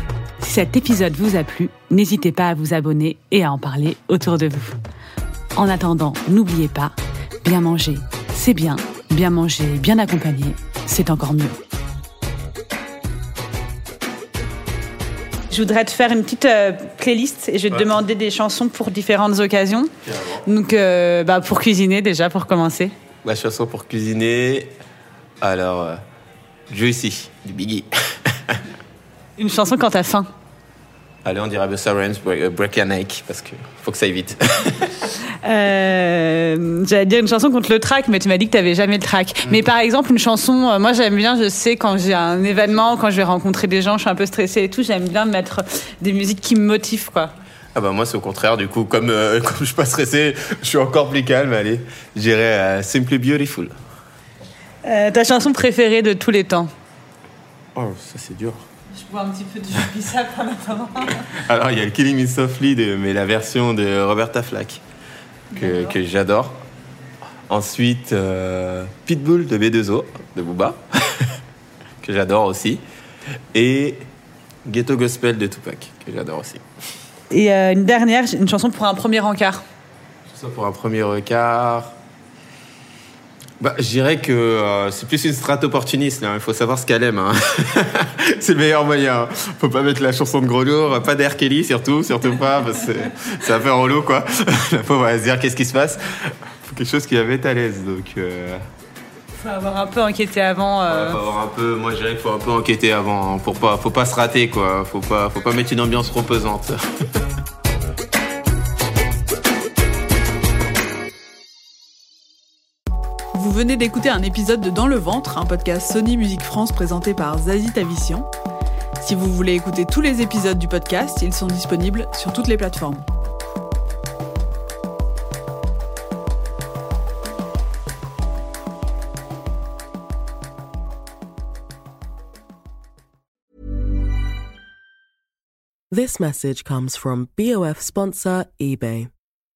Si cet épisode vous a plu, n'hésitez pas à vous abonner et à en parler autour de vous. En attendant, n'oubliez pas, bien manger, c'est bien, bien manger, bien accompagné, c'est encore mieux. Je voudrais te faire une petite euh, playlist et je vais te Ouais. demander des chansons pour différentes occasions. Donc, euh, bah, pour cuisiner déjà, pour commencer. La chanson pour cuisiner. Alors, euh, Juicy, du Biggie. Une chanson quand t'as faim. Allez, on dirait Busta Rhymes, Break, Your Neck, parce que faut que ça aille vite. Euh, J'allais dire une chanson contre le track, mais tu m'as dit que t'avais jamais le track. Mais par exemple, une chanson, euh, moi j'aime bien, je sais, quand j'ai un événement, quand je vais rencontrer des gens, je suis un peu stressée et tout, j'aime bien mettre des musiques qui me motivent, quoi. ah bah moi, c'est au contraire, du coup, comme, euh, comme je suis pas stressé, je suis encore plus calme, allez. J'irai euh, Simply Beautiful. Euh, ta chanson préférée de tous les temps? Oh, ça c'est dur. Je bois un petit peu de bissap en attendant. Alors, il y a le Killing Me Softly, de, mais la version de Roberta Flack, que, que j'adore. Ensuite, euh, Pitbull de B2O, de Booba, que j'adore aussi. Et Ghetto Gospel de Tupac, que j'adore aussi. Et euh, une dernière, une chanson pour un premier encart. Ça pour un premier regard. Bah, je dirais que euh, c'est plus une strat opportuniste. là. Il faut savoir ce qu'elle aime. hein. c'est le meilleur moyen. Faut pas mettre la chanson de gros lourd, pas d'Air Kelly surtout, surtout pas, parce que c'est- c'est un peu relou quoi. La pauvre va se dire qu'est-ce qui se passe? Faut quelque chose qui la mette à l'aise. Donc, euh, Faut avoir un peu enquêté avant. euh. ouais, faut avoir un peu. Moi, je dirais qu'il faut un peu enquêter avant, hein, pour pas, faut pas se rater quoi. Faut pas, faut pas mettre une ambiance trop pesante. Vous venez d'écouter un épisode de Dans le ventre, un podcast Sony Musique France présenté par Zazie Tavissian. Si vous voulez écouter tous les épisodes du podcast, ils sont disponibles sur toutes les plateformes. This message comes from BOF sponsor eBay.